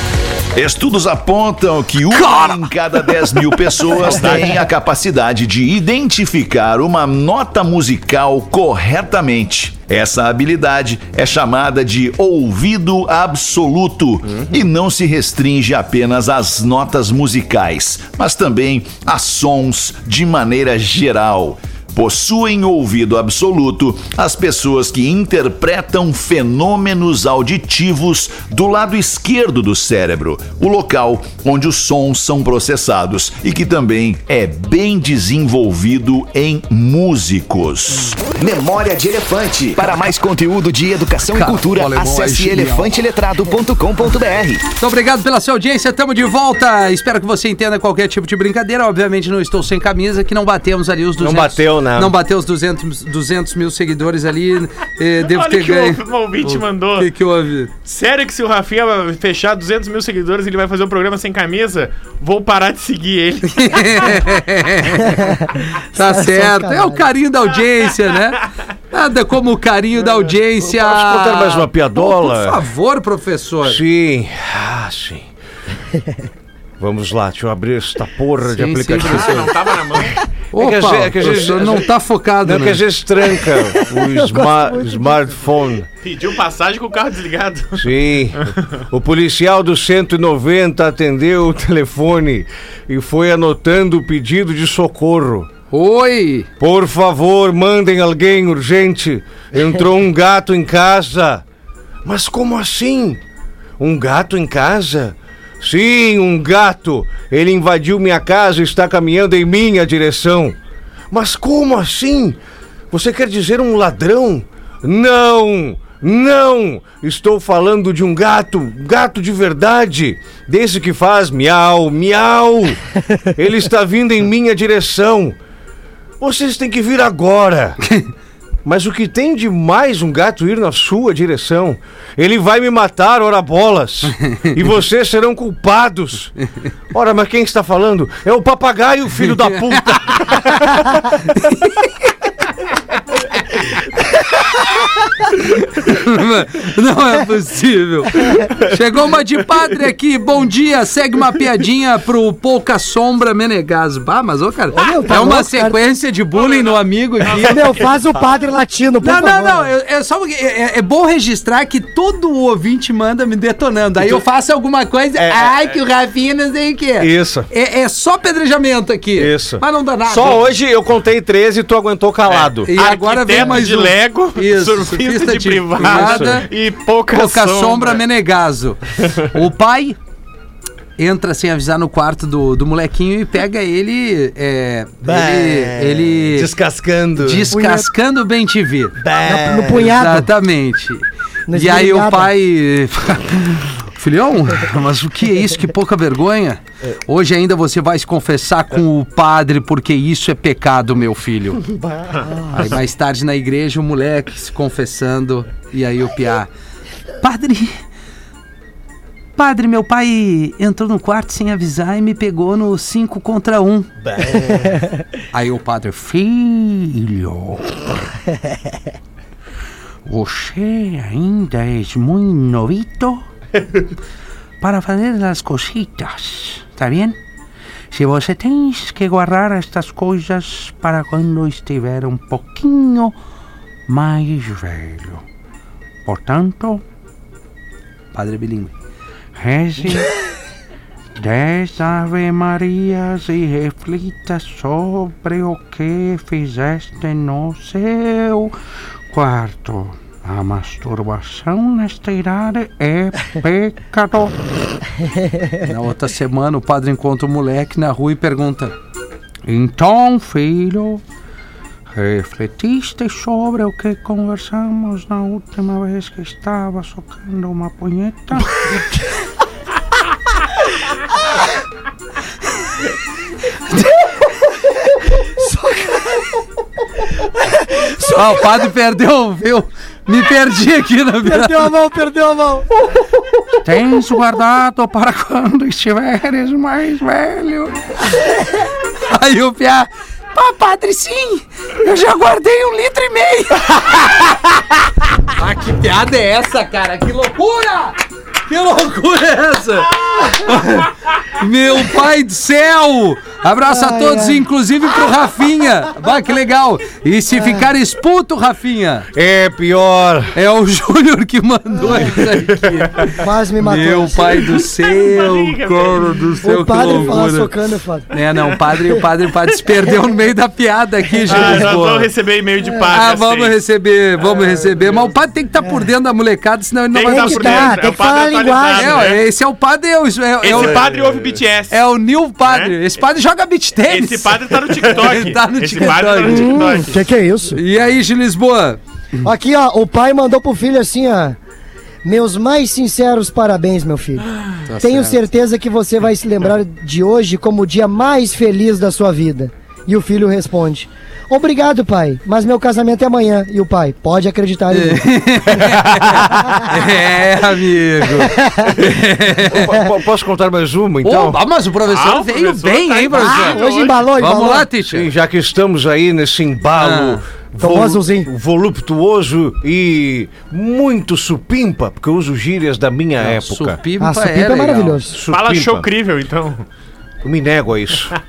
Estudos apontam que uma em cada 10 mil pessoas tem a capacidade de identificar uma nota musical corretamente. Essa habilidade é chamada de ouvido absoluto e não se restringe apenas às notas musicais, mas também a sons de maneira geral. possuem ouvido absoluto as pessoas que interpretam fenômenos auditivos do lado esquerdo do cérebro, o local onde os sons são processados e que também é bem desenvolvido em músicos. Memória de Elefante. Para mais conteúdo de educação e Cara, o cultura, alemão é acesse genial. elefanteletrado.com.br. Muito obrigado pela sua audiência, tamo de volta. Espero que você entenda qualquer tipo de brincadeira. Obviamente não estou sem camisa, que não batemos ali os 200... bateu, né? Não bateu os 200, 200 mil seguidores ali. eh, devo Olha ter o que ganho... o ouvinte mandou. O que, que houve? Sério que se o Rafinha fechar 200 mil seguidores, ele vai fazer um programa sem camisa? Vou parar de seguir ele. Tá certo. É o carinho da audiência, né? Nada como o carinho É, da audiência. Posso contar mais uma piadola? Por favor, professor. Sim, ah, sim. Vamos lá, deixa eu abrir esta porra de Sim, sim, aplicativo. professor. Ah, Tava na mão. Opa, que a gente- é que a o professor gente- não tá focado, Não, é né? que às vezes tranca o sma- smartphone. Pediu passagem com o carro desligado. Sim. O policial do 190 atendeu o telefone e foi anotando o pedido de socorro. Oi! Por favor, mandem alguém urgente. Entrou um gato em casa. Mas como assim? Um gato em casa? Sim, um gato. Ele invadiu minha casa e está caminhando em minha direção. Mas como assim? Você quer dizer um ladrão? Não! Não! Estou falando de um gato, um gato de verdade, desse que faz miau, miau. Ele está vindo em minha direção. Vocês têm que vir agora. Mas o que tem de mais um gato ir na sua direção? Ele vai me matar, ora bolas. E vocês serão culpados. Ora, mas quem está falando? É o papagaio, filho da puta. Não é possível. Chegou uma de padre aqui. Bom dia. Segue uma piadinha pro Pouca Sombra Menegas. Bah, mas ô, cara, meu, tá é uma louco, cara. sequência de bullying no amigo aqui. Meu, faz o padre latino, por Não, não, favor. não. eu- É, só porque é, é- é bom registrar que todo ouvinte manda me detonando. Aí eu faço alguma coisa. É, ai, que o Rafinha não sei o quê. Isso. É, é só pedrejamento aqui. Isso. Mas não dá nada. Só hoje eu contei 13 e tu aguentou calado. E agora vem Arquiteto mais de um. Lego, Isso, surfista, de, privada, e pouca, Pouca sombra, Menegaso. O pai entra sem avisar no quarto do, do molequinho e pega ele. É, ele, ele Descascando. descascando o bem te vi. No, É, no punhado. Exatamente. Nesse e aí o delegado. pai. Filhão, mas o que é isso? Que pouca vergonha. Hoje ainda você vai se confessar com o padre, porque isso é pecado, meu filho. Aí mais tarde na igreja, o moleque se confessando, e aí o piá. Padre. Padre, meu pai entrou no quarto sem avisar e me pegou no 5 contra 1. Um. Aí o padre, filho. Você ainda és muito novito para fazer as cositas, tá bem? Se você tens que guardar estas coisas para quando estiver um pouquinho mais velho. Portanto, Padre Bilingue, reze dez Ave Marias e reflita sobre o que fizeste no seu quarto. A masturbação nesta idade é pecado. Na outra semana, o padre encontra o moleque na rua e pergunta: Então, filho, refletiste sobre o que conversamos na última vez que estava socando uma punheta? Ah, o padre perdeu, viu? Me perdi aqui na vida. Perdeu a mão, perdeu a mão. Tens guardado para quando estiveres mais velho. Aí o Piá. Pá, padre, sim! Eu já guardei um litro e meio! ah, que piada é essa, cara? Que loucura! Que loucura é essa? Meu pai do céu! Abraço a Ai, todos, ai. inclusive pro Rafinha. Bah, que legal. E se ficar expulso, Rafinha, É pior. é o Júnior que mandou isso aqui. Quase me matou. Meu pai do céu, barriga, coro do céu, O padre que falar loucura. socando é foda. É, não, o padre, o padre, o padre se perdeu no meio da piada aqui, gente. Ah, nós boa. vamos receber e-mail de padre. Ah, assim. vamos receber, vamos receber. Mas o padre tem que estar por dentro da molecada, senão ele não É. Tem que tá por que vai tá, dentro. tem é o que falar a padre atualizado, linguagem. É, ó, né? esse é o padre, é o, é, é Esse o, padre ouve BTS. é o Nil Padre. Né? Esse padre joga beat tênis. Esse padre tá no TikTok. Ele tá no Esse TikTok. Hum, padre tá no TikTok. O que, que é isso? E aí, Gil Lisboa? Aqui, ó, o pai mandou pro filho assim, ó. Meus mais sinceros parabéns, meu filho. Tenho certeza que você vai se lembrar de hoje como o dia mais feliz da sua vida. E o filho responde: Obrigado, pai, mas meu casamento é amanhã. E o pai, pode acreditar em mim. É, amigo. Po- Posso contar mais uma, então? Opa, mas o professor Ah, o veio professor bem, tá hein, professor? embalado. Hoje embalou, embalou. Vamos lá, Ticha. Sim, já que estamos aí nesse embalo volu- Famosozinho. voluptuoso e muito supimpa, porque eu uso gírias da minha época. Supimpa, Ah, Supimpa é legal. maravilhoso. Fala Supimpa. chocrível, então. Eu me nego a isso.